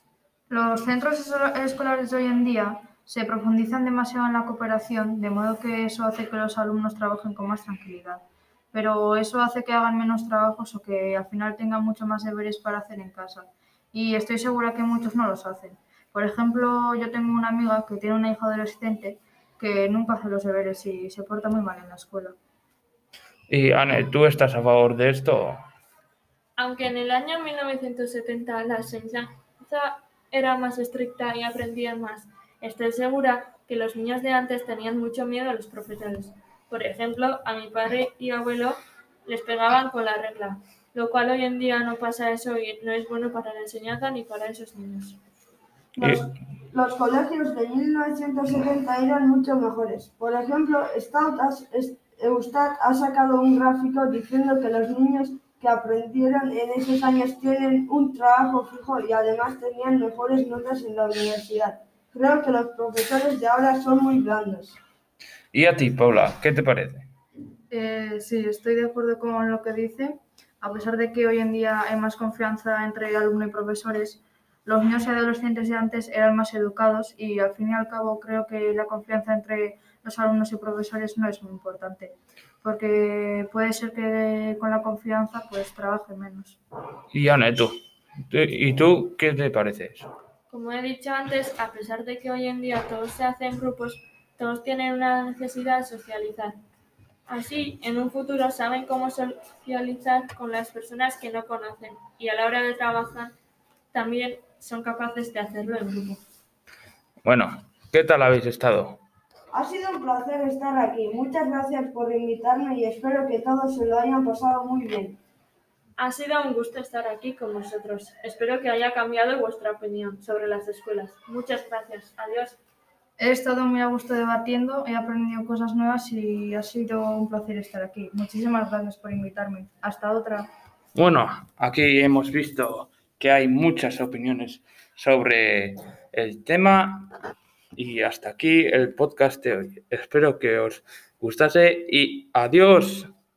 Los centros escola- escolares de hoy en día se profundizan demasiado en la cooperación, de modo que eso hace que los alumnos trabajen con más tranquilidad. Pero eso hace que hagan menos trabajos o que al final tengan mucho más deberes para hacer en casa. Y estoy segura que muchos no los hacen. Por ejemplo, yo tengo una amiga que tiene una hija adolescente que nunca hace los deberes y se porta muy mal en la escuela. Y Anne, ¿tú estás a favor de esto? Aunque en el año 1970 la enseñanza era más estricta y aprendían más, estoy segura que los niños de antes tenían mucho miedo a los profesores. Por ejemplo, a mi padre y abuelo les pegaban con la regla, lo cual hoy en día no pasa eso y no es bueno para la enseñanza ni para esos niños. Los colegios de 1970 eran mucho mejores. Por ejemplo, es- Eustat ha sacado un gráfico diciendo que los niños que aprendieron en esos años tienen un trabajo fijo y además tenían mejores notas en la universidad. Creo que los profesores de ahora son muy blandos. ¿Y a ti, Paula, qué te parece? Eh, sí, estoy de acuerdo con lo que dice. A pesar de que hoy en día hay más confianza entre alumno y profesores, los niños y adolescentes de antes eran más educados y al fin y al cabo creo que la confianza entre los alumnos y profesores no es muy importante, porque puede ser que con la confianza pues trabaje menos. Y Anne, tú. ¿Tú- ¿Y tú qué te parece eso? Como he dicho antes, a pesar de que hoy en día todo se hace en grupos, todos tienen una necesidad de socializar. Así, en un futuro saben cómo socializar con las personas que no conocen y a la hora de trabajar también son capaces de hacerlo en grupo. Bueno, ¿qué tal habéis estado? Ha sido un placer estar aquí. Muchas gracias por invitarme y espero que todos se lo hayan pasado muy bien. Ha sido un gusto estar aquí con vosotros. Espero que haya cambiado vuestra opinión sobre las escuelas. Muchas gracias. Adiós. He estado muy a gusto debatiendo, he aprendido cosas nuevas y ha sido un placer estar aquí. Muchísimas gracias por invitarme. Hasta otra. Bueno, aquí hemos visto que hay muchas opiniones sobre el tema y hasta aquí el podcast de hoy. Espero que os gustase y adiós.